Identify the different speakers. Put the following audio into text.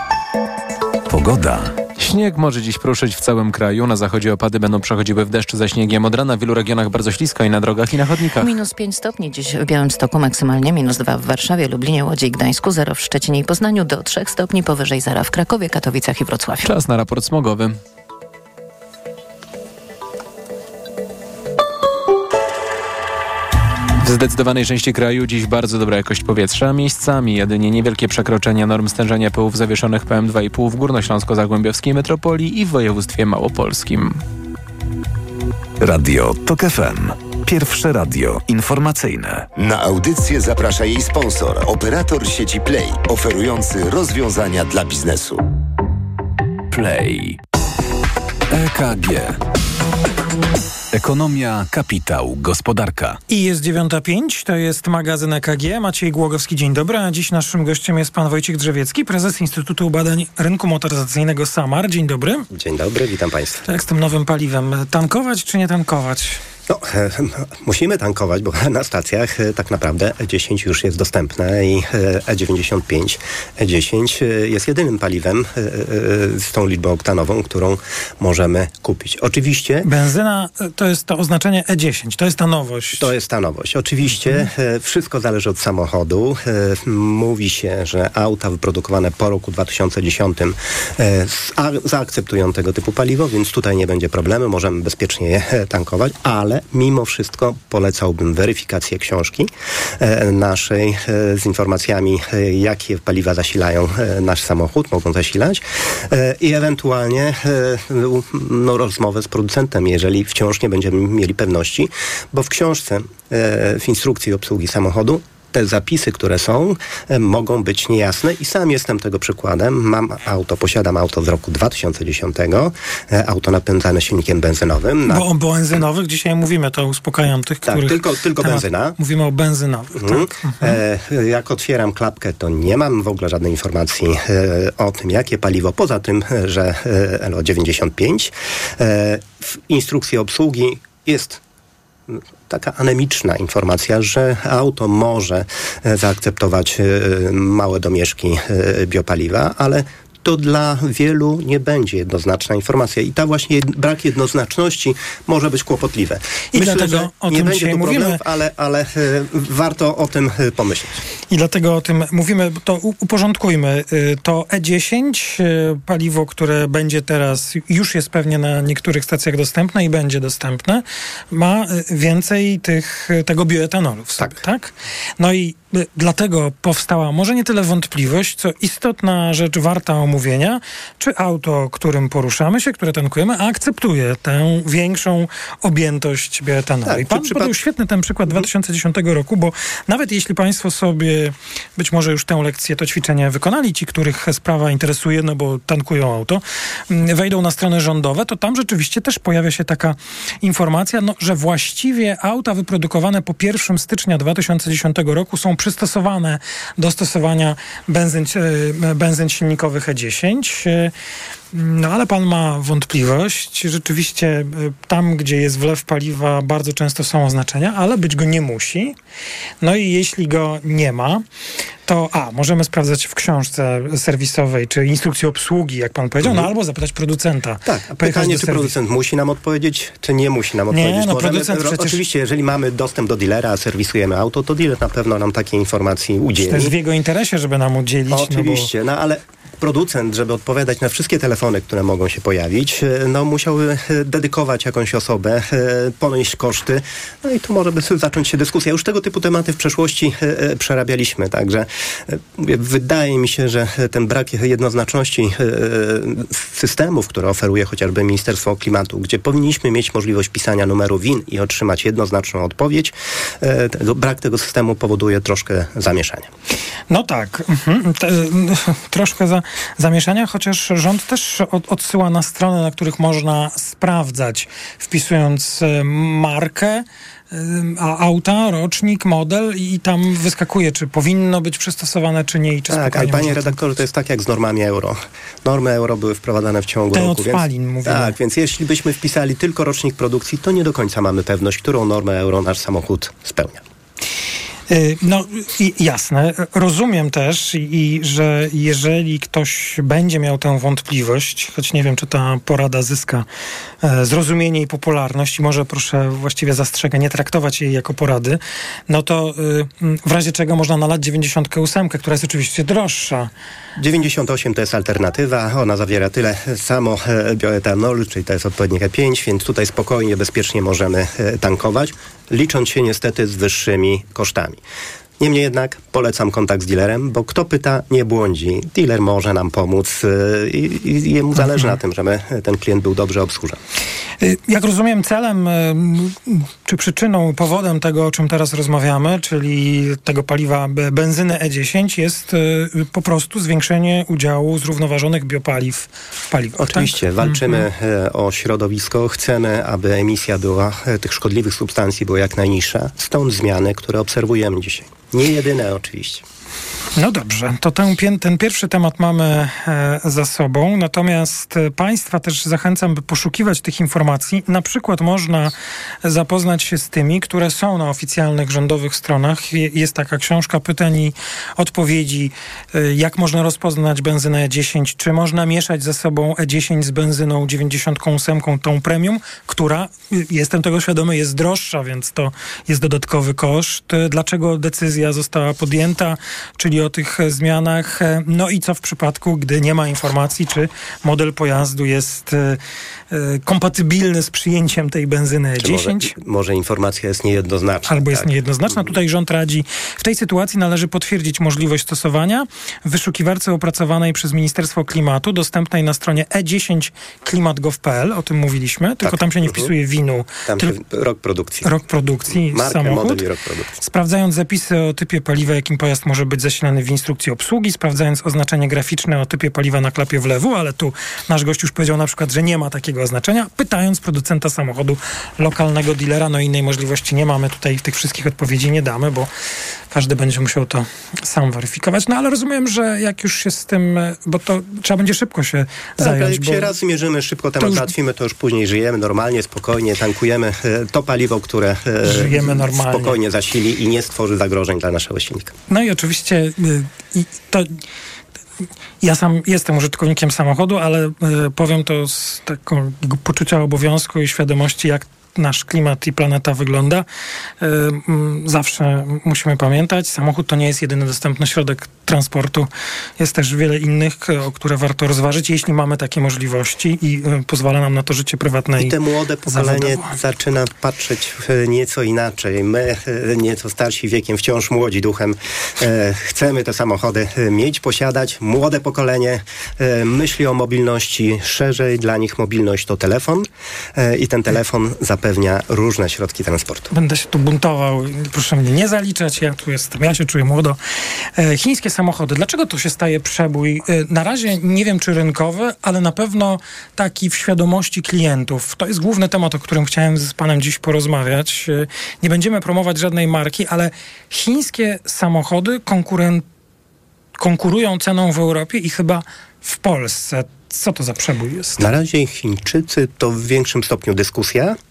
Speaker 1: Pogoda.
Speaker 2: Śnieg może dziś pruszyć w całym kraju. Na zachodzie opady będą przechodziły w deszcz ze śniegiem od rana. W wielu regionach bardzo ślisko i na drogach i na chodnikach.
Speaker 3: Minus 5 stopni dziś w Białymstoku maksymalnie, minus 2 w Warszawie, Lublinie, Łodzi i Gdańsku, 0 w Szczecinie i Poznaniu, do 3 stopni powyżej zera w Krakowie, Katowicach i Wrocławiu.
Speaker 2: Czas na raport smogowy. W zdecydowanej części kraju dziś bardzo dobra jakość powietrza. Miejscami jedynie niewielkie przekroczenia norm stężenia pyłów zawieszonych PM2,5 w Górnośląsko-Zagłębiowskiej metropolii i w województwie małopolskim.
Speaker 1: Radio TOK FM. Pierwsze radio informacyjne.
Speaker 4: Na audycję zaprasza jej sponsor, operator sieci Play, oferujący rozwiązania dla biznesu.
Speaker 1: Play. EKG. Ekonomia, kapitał, gospodarka.
Speaker 5: I jest 9.05, to jest magazyn EKG. Maciej Głogowski, dzień dobry. A dziś naszym gościem jest pan Wojciech Drzewiecki, prezes Instytutu Badań Rynku Motoryzacyjnego SAMAR. Dzień dobry.
Speaker 6: Dzień dobry, witam państwa.
Speaker 5: Jak z tym nowym paliwem? Tankować czy nie tankować?
Speaker 6: No, e, musimy tankować, bo na stacjach e, tak naprawdę E10 już jest dostępne i e, E95, E10 e, jest jedynym paliwem z tą liczbą oktanową, którą możemy kupić. Oczywiście
Speaker 5: Benzyna to jest to oznaczenie E10, to jest ta nowość.
Speaker 6: To jest ta nowość. Oczywiście e, wszystko zależy od samochodu. Mówi się, że auta wyprodukowane po roku 2010 e, za- zaakceptują tego typu paliwo, więc tutaj nie będzie problemu, możemy bezpiecznie je tankować, ale mimo wszystko polecałbym weryfikację książki e, naszej e, z informacjami, e, jakie paliwa zasilają nasz samochód, mogą zasilać i ewentualnie no, rozmowę z producentem, jeżeli wciąż nie będziemy mieli pewności, bo w książce, w instrukcji obsługi samochodu te zapisy, które są, e, mogą być niejasne i sam jestem tego przykładem. Mam auto, posiadam auto z roku 2010, e, auto napędzane silnikiem benzynowym. Na,
Speaker 5: Bo o benzynowych dzisiaj mówimy, to uspokajam tych,
Speaker 6: Tak,
Speaker 5: których...
Speaker 6: tylko- tylko
Speaker 5: temat-
Speaker 6: benzyna.
Speaker 5: Mówimy o benzynowych,
Speaker 6: Mhm.
Speaker 5: tak. Mhm.
Speaker 6: E, jak otwieram klapkę, to nie mam w ogóle żadnej informacji e, o tym, jakie paliwo, poza tym, e, że e, LO95. E, w instrukcji obsługi jest taka anemiczna informacja, że auto może e, zaakceptować e, małe domieszki e, biopaliwa, ale to dla wielu nie będzie jednoznaczna informacja i ta właśnie brak jednoznaczności może być kłopotliwe.
Speaker 5: I
Speaker 6: Myślę,
Speaker 5: dlatego
Speaker 6: że
Speaker 5: o
Speaker 6: nie
Speaker 5: tym
Speaker 6: będzie tu
Speaker 5: mówimy.
Speaker 6: problemów, ale, ale e, warto o tym e, pomyśleć.
Speaker 5: I dlatego o tym mówimy, to uporządkujmy. Y, To E10, y, paliwo, które będzie teraz, już jest pewnie na niektórych stacjach dostępne i będzie dostępne, ma więcej tych, tego bioetanolu w sobie, tak.
Speaker 6: Tak.
Speaker 5: No i dlatego powstała może nie tyle wątpliwość, co istotna rzecz warta omówienia, czy auto, którym poruszamy się, które tankujemy, akceptuje tę większą objętość bioetanolu.
Speaker 6: Tak,
Speaker 5: I pan
Speaker 6: przy przypad-
Speaker 5: podał świetny ten przykład 2010 roku, bo nawet jeśli państwo sobie być może już tę lekcję, to ćwiczenie wykonali, ci, których sprawa interesuje, no bo tankują auto, mm, wejdą na strony rządowe, to tam rzeczywiście też pojawia się taka informacja, no, że właściwie auta wyprodukowane po 1 stycznia 2010 roku są przystosowane do stosowania benzyn, e, benzyn silnikowych E10. E, No ale pan ma wątpliwość. Rzeczywiście e, tam, gdzie jest wlew paliwa, bardzo często są oznaczenia, ale być go nie musi. No i jeśli go nie ma, to a, możemy sprawdzać w książce serwisowej, czy instrukcji obsługi, jak pan powiedział, no albo zapytać producenta.
Speaker 6: Mhm. Tak, pytanie, czy producent musi nam odpowiedzieć, czy nie musi nam
Speaker 5: Nie,
Speaker 6: odpowiedzieć.
Speaker 5: no,
Speaker 6: Możemy-
Speaker 5: producent
Speaker 6: ro-
Speaker 5: przecież-
Speaker 6: Oczywiście, jeżeli mamy dostęp do dealera, a serwisujemy auto, to dealer na pewno nam takiej informacji udzieli.
Speaker 5: To jest w jego interesie, żeby nam udzielić.
Speaker 6: Oczywiście, no ale producent, żeby odpowiadać na wszystkie telefony, które mogą się pojawić, e, no musiałby e, dedykować jakąś osobę, e, ponieść koszty. No i tu może by zacząć się dyskusja. Już tego typu tematy w przeszłości przerabialiśmy, także wydaje mi się, że ten brak jednoznaczności systemów, które oferuje chociażby Ministerstwo Klimatu, gdzie powinniśmy mieć możliwość pisania numeru WIN i otrzymać jednoznaczną odpowiedź, brak tego systemu powoduje troszkę zamieszania.
Speaker 5: No tak, mhm. Troszkę za, zamieszania, chociaż rząd też od, odsyła na strony, na których można sprawdzać, wpisując e, markę e, a auta, rocznik, model i tam wyskakuje, czy powinno być przystosowane, czy nie i czy
Speaker 6: Tak, ale panie redaktorze, to jest tak jak z normami euro. Normy euro były wprowadzane w ciągu
Speaker 5: Te
Speaker 6: roku.
Speaker 5: od spalin mówimy.
Speaker 6: Tak, więc jeśli byśmy wpisali tylko rocznik produkcji, to nie do końca mamy pewność, którą normę euro nasz samochód spełnia.
Speaker 5: Y, no jasne. Rozumiem też, i, że jeżeli ktoś będzie miał tę wątpliwość, choć nie wiem, czy ta porada zyska e, zrozumienie i popularność, i może proszę właściwie zastrzegę, nie traktować jej jako porady, no to y, w razie czego można nalać 98, która jest oczywiście droższa.
Speaker 6: 98 to jest alternatywa. Ona zawiera tyle samo e, bioetanolu, czyli to jest odpowiednik E5, więc tutaj spokojnie, bezpiecznie możemy e, tankować, licząc się niestety z wyższymi kosztami. Niemniej jednak polecam kontakt z dealerem, bo kto pyta, nie błądzi. Dealer może nam pomóc y, i, i jemu zależy mhm. na tym, żeby ten klient był dobrze obsłużony.
Speaker 5: Y, jak rozumiem, celem y, czy przyczyną, powodem tego, o czym teraz rozmawiamy, czyli tego paliwa benzyny E10 jest po prostu zwiększenie udziału zrównoważonych biopaliw w paliwach.
Speaker 6: Oczywiście. Tak? Walczymy mhm. o środowisko. Chcemy, aby emisja była, tych szkodliwych substancji była jak najniższa. Stąd zmiany, które obserwujemy dzisiaj. Nie jedyne oczywiście.
Speaker 5: No dobrze, to ten, ten pierwszy temat mamy e, za sobą, natomiast e, Państwa też zachęcam, by poszukiwać tych informacji. Na przykład można zapoznać się z tymi, które są na oficjalnych rządowych stronach. Jest taka książka pytań i odpowiedzi, e, jak można rozpoznać benzynę E10, czy można mieszać ze sobą E10 z benzyną 98, tą premium, która, jestem tego świadomy, jest droższa, więc to jest dodatkowy koszt. Dlaczego decyzja została podjęta, czyli o tych zmianach. No i co w przypadku, gdy nie ma informacji, czy model pojazdu jest e, e, kompatybilny z przyjęciem tej benzyny 10?
Speaker 6: Może, może, informacja jest niejednoznaczna.
Speaker 5: Albo jest tak. niejednoznaczna. Tutaj rząd radzi. W tej sytuacji należy potwierdzić możliwość stosowania w wyszukiwarce opracowanej przez Ministerstwo Klimatu, dostępnej na stronie e10 klimat.gov.pl, o tym mówiliśmy, tylko tak. tam się nie mhm. wpisuje winu.
Speaker 6: Tam się rok produkcji.
Speaker 5: Rok produkcji,
Speaker 6: Markę,
Speaker 5: samochód.
Speaker 6: model i rok produkcji.
Speaker 5: Sprawdzając zapisy o typie paliwa, jakim pojazd może być zasilany w instrukcji obsługi, sprawdzając oznaczenie graficzne o typie paliwa na klapie wlewu, ale tu nasz gość już powiedział na przykład, że nie ma takiego oznaczenia, pytając producenta samochodu, lokalnego dealera, no innej możliwości nie mamy tutaj, tych wszystkich odpowiedzi nie damy, bo każdy będzie musiał to sam weryfikować. No ale rozumiem, że jak już się z tym, bo to trzeba będzie szybko się tak, zająć.
Speaker 6: Jak się raz mierzymy, szybko temat to już... załatwimy, to już później żyjemy normalnie, spokojnie, tankujemy e, to paliwo, które
Speaker 5: e, żyjemy normalnie.
Speaker 6: spokojnie zasili i nie stworzy zagrożeń dla naszego silnika.
Speaker 5: No i oczywiście y, to ja sam jestem użytkownikiem samochodu, ale y, powiem to z taką poczucia obowiązku i świadomości, jak nasz klimat i planeta wygląda. Zawsze musimy pamiętać, samochód to nie jest jedyny dostępny środek transportu. Jest też wiele innych, o które warto rozważyć, jeśli mamy takie możliwości i y, pozwala nam na to życie prywatne.
Speaker 6: I te młode pokolenie zaczyna patrzeć nieco inaczej. My, nieco starsi wiekiem, wciąż młodzi duchem, chcemy te samochody mieć, posiadać. Młode pokolenie myśli o mobilności szerzej. Dla nich mobilność to telefon i ten telefon zapewnia różne środki transportu.
Speaker 5: Będę się tu buntował. Proszę mnie nie zaliczać. Ja tu jestem. Ja się czuję młodo. Chińskie samochody. Dlaczego to się staje przebój? Y, na razie nie wiem, czy rynkowy, ale na pewno taki w świadomości klientów. To jest główny temat, o którym chciałem z panem dziś porozmawiać. Y, nie będziemy promować żadnej marki, ale chińskie samochody konkurują ceną w Europie i chyba w Polsce. Co to za przebój jest?
Speaker 6: Na razie Chińczycy to w większym stopniu dyskusja.